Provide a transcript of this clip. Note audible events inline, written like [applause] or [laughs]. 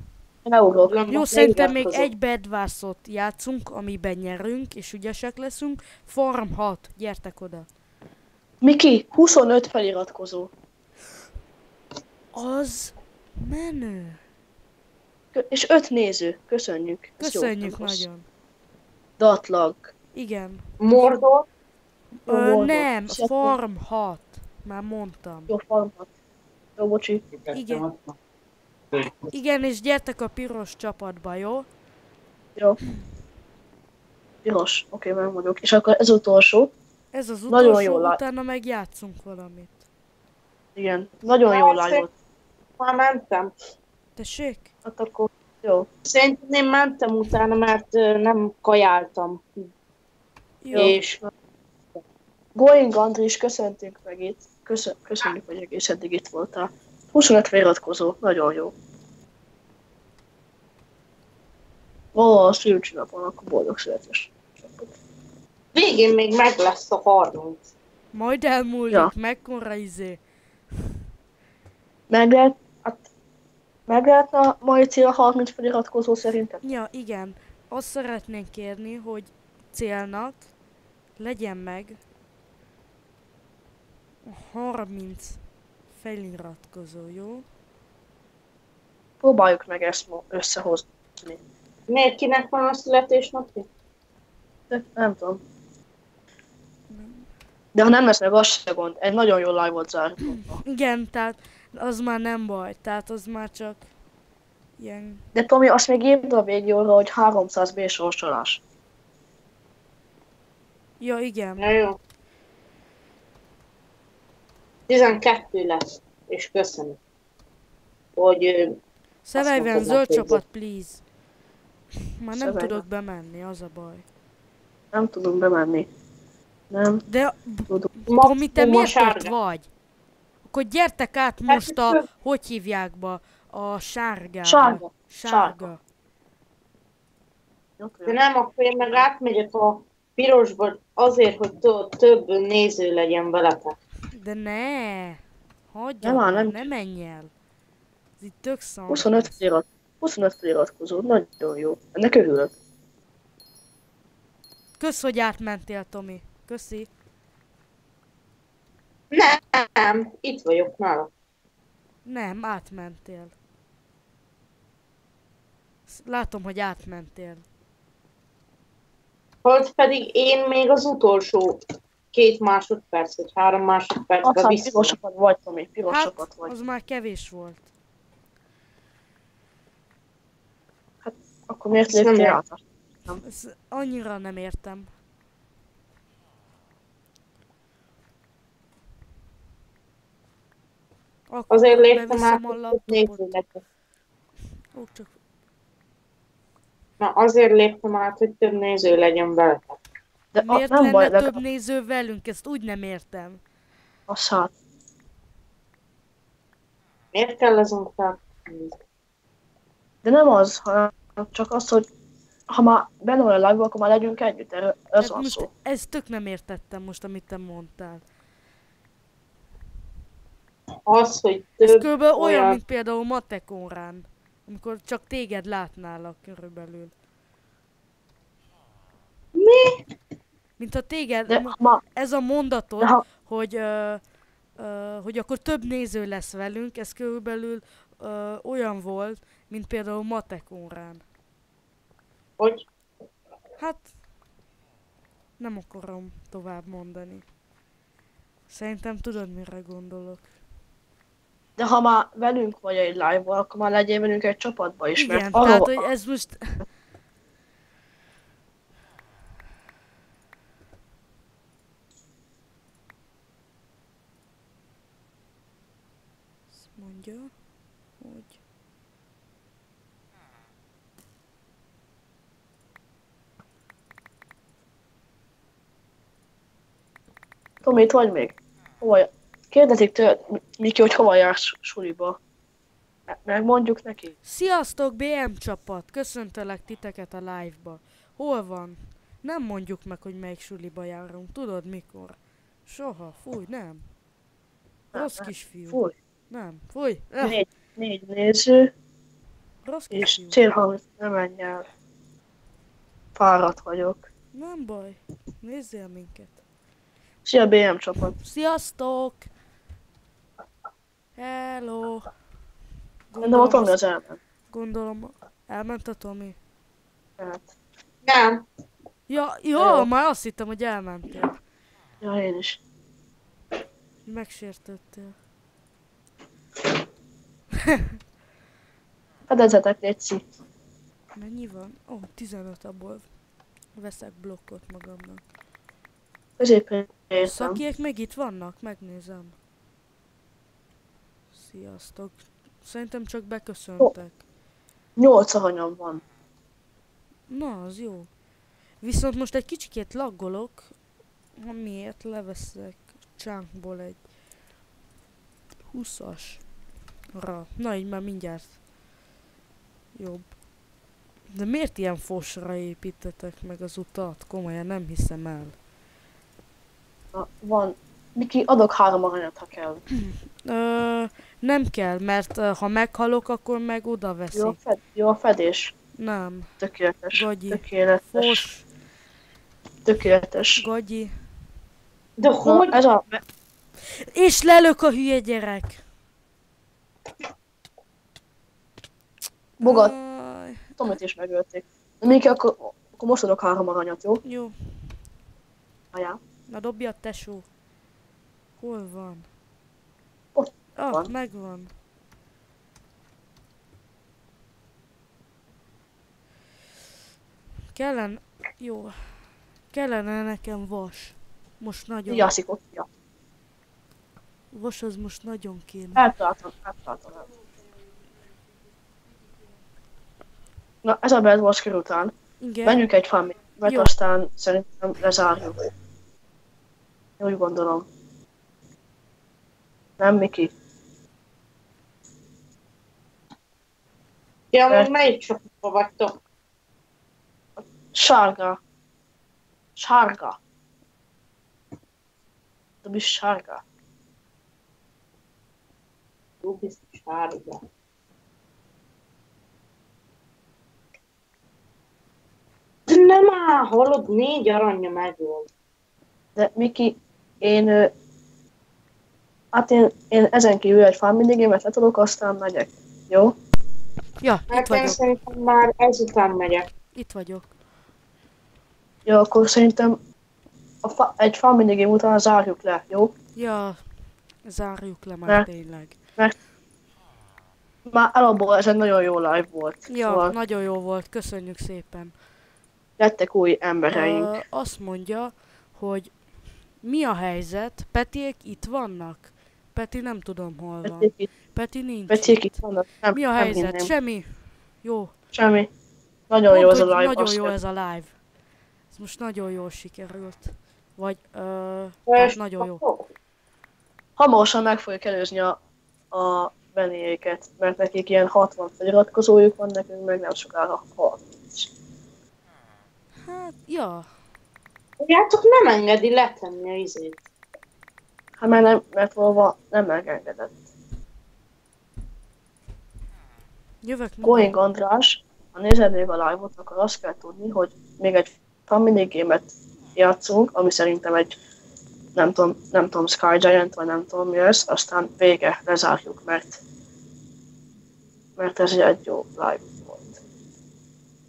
Elugok. Különben Jó, ne szerintem még egy bedvászot játszunk, amiben nyerünk, és ügyesek leszünk. Farm 6, gyertek oda. Miki, 25 feliratkozó. Az menő. Kö- És 5 néző. Köszönjük. Köszönjük nagyon. Datlag. Igen. Mordor. Ö, Mordor. nem, Farm 6. Már mondtam. Jó farmat. Jó, bocsi. Igen. Igen, és gyertek a piros csapatba, jó? Jó. Piros. Oké, meg vagyok. És akkor ez utolsó. Ez az Nagyon utolsó, jól lát- utána meg játszunk valamit. Igen. Nagyon jó live volt. Már mentem. Tessék? Hát akkor jó. Szerintem én mentem utána, mert nem kajáltam. Jó. És Going Andris, köszöntünk meg itt. Köszön, köszönjük, hogy egész eddig itt voltál. 25 feliratkozó. Nagyon jó. Valahol a Switch napon, akkor boldog születés. végén még meg lesz a 30. Majd elmúlik, Ja. mekkora izé. Meg lehet, meg lehetne a mai cél a 30 feliratkozó szerintem? Ja, igen. Azt szeretnénk kérni, hogy célnak legyen meg a 30 feliratkozó, jó? Próbáljuk meg ezt összehozni. Miért kinek van a születésnapja? De nem tudom. De ha nem lesz meg, az se gond. Egy nagyon jó live volt zárva. Igen, tehát az már nem baj, tehát az már csak ilyen... De Tomi, azt még írd a végjóra, hogy 300 B sorsolás. Ja, igen. Na jó. 12 lesz. És köszönöm. Hogy fognak zöld csapat, please. Már nem Survival. tudok bemenni, az a baj. Nem tudunk bemenni. Nem De tudunk. Tomi, te miért ott vagy? Akkor gyertek át most a, hogy hívják be, a sárgába. Sárga. Sárga. De nem, akkor én meg átmegyek a pirosba azért, hogy több néző legyen veletek. De ne! Hagyja, Nem nem ne menj el. Ez itt tök szar. 25 felirat, 25 feliratkozó, nagyon jó. Ennek örülök. Kösz, hogy átmentél, Tomi. Köszi. Nem, itt vagyok nála. Nem, átmentél. Látom, hogy átmentél. Hogy pedig én még az utolsó két másodperc, vagy három másodpercben Aztán vissza. pirosakat vagy, Tomi, Hát, pirosakat vagy. az már kevés volt. Akkor miért léptél át? Ez annyira nem értem. Akkor Azért léptem át, hogy több néző. Ó, csak Na, azért léptem át, hogy több néző legyen veletek. De a, miért nem lenne baj, több legalább néző velünk? Ezt úgy nem értem. a szállt. Miért kell ezen fel? De nem az, hanem csak az, hogy ha már benne van a live akkor már legyünk együtt, erről ez van most szó. ezt tök nem értettem most, amit te mondtál. Az, hogy Ez több körülbelül olyan, olyan- mint például Matekonrán, amikor csak téged látnálak körülbelül. Mi? Mint ha téged, De ma, ez a mondatod, ha, hogy, ö, ö, hogy akkor több néző lesz velünk, ez körülbelül ö, olyan volt, mint például Matekonrán. Hogy Hát, nem akarom tovább mondani. Szerintem tudod, mire gondolok. De ha már velünk vagy egy live-val, akkor már legyél velünk egy csapatba is, Igen, mert arra, tehát, hogy ez most... Azt mondja, hogy... Tomi, itt vagy még? Hova, j- kérdezik tőled, Miki, hogy hova jársz suliba. Me- Megmondjuk neki. Sziasztok, BM csapat! Köszöntelek titeket a live-ba. Hol van? Nem mondjuk meg, hogy melyik suliba járunk. Tudod mikor? Soha. Fúj, nem. Rossz kisfiú. Fúj, Nem, fúj. Eh, négy, négy néző, rossz és kisfiú. célhang, nem menj el. Fáradt vagyok. Nem baj. Nézzél minket. Szia BM csapat. Sziasztok! Hello! Gondolom a Tomi azt- az elment. Gondolom, elment a Tomi. Hát, nem. Ja, jó, Jó. már azt hittem, hogy elmentél. ja, én is. Megsértöttél. Fedezetek, [laughs] Léci. Mennyi van? Ó, 15 abból veszek blokkot magamnak. Középen értem. Szakiek meg itt vannak? Megnézem. Sziasztok. Szerintem csak beköszöntek. Nyolc aranyom van. Na, az jó. Viszont most egy kicsikét laggolok. Ha miért? Leveszek chunkból egy 20-as. Ra. Na, így már mindjárt jobb. De miért ilyen fosra építetek meg az utat? Komolyan nem hiszem el. Na, van. Miki, adok három aranyat, ha kell. Ö, nem kell, mert ha meghalok, akkor meg oda Jó a, veszik. fed, jó a fedés. Nem. Tökéletes. Gagyi. Tökéletes. Fos, Tökéletes. gagyi. De Na, hogy? ez a... És lelök a hülye gyerek. Bogat, Tomit is megölték. Miki, akkor, akkor most adok három aranyat, jó? Jó, Ajá. na dobja a tesó. Hol van? Ott ah, van. megvan. Kellen... Jó. Kellene nekem vas. Most nagyon... Vigyázik ott. Ja. Vas az most nagyon kéne. Eltaláltam, eltaláltam. el. Na, ez a Bad Wars kör után. Igen. Menjünk egy family, mert Jó. aztán szerintem lezárjuk. Úgy gondolom. Nem, Miki? Ja, meg melyik csapatban vagytok? Sárga. Sárga. Du bist sárga. Jó, biztos sárga. De nem áll, hallod, négy aranya megvolt. De Miki, én... Hát én, én ezen kívül egy fan mindigémet letudok, aztán megyek. Jó? Ja, itt Hát én vagyok. szerintem már ezután megyek. Itt vagyok. Jó, akkor szerintem a fa, egy fan mindigém után zárjuk le, jó? Ja, zárjuk le már Ne. tényleg. Már alapból ez egy nagyon jó live volt. Ja, Szóval nagyon jó volt, köszönjük szépen. lettek új embereink. Ö, azt mondja, hogy mi a helyzet? Petiek itt vannak? Peti nem tudom hol van. Peték itt, Peti nincs Peték itt. itt vannak. Nem, Mi a nem helyzet? hinném. Semmi. Jó. Semmi. Nagyon jó Mondd, ez a live. Nagyon jó ez a live. Ez most nagyon jól sikerült. Vagy, ö, hát nagyon jó. Hamarosan meg fogjuk előzni a, a benéjéket, mert nekik ilyen 60 feliratkozójuk van, nekünk meg nem sokára 30. Hát, ja. Tudjátok, nem engedi letenni a izét. Hát mert, nem, mert volva nem megengedett. Jövök. Going András, ha nézed még a live-ot, akkor azt kell tudni, hogy még egy family game-et játszunk, ami szerintem egy nem tudom, nem tudom, Sky Giant, vagy nem tudom mi ez, aztán vége, lezárjuk, mert mert ez egy jó live volt.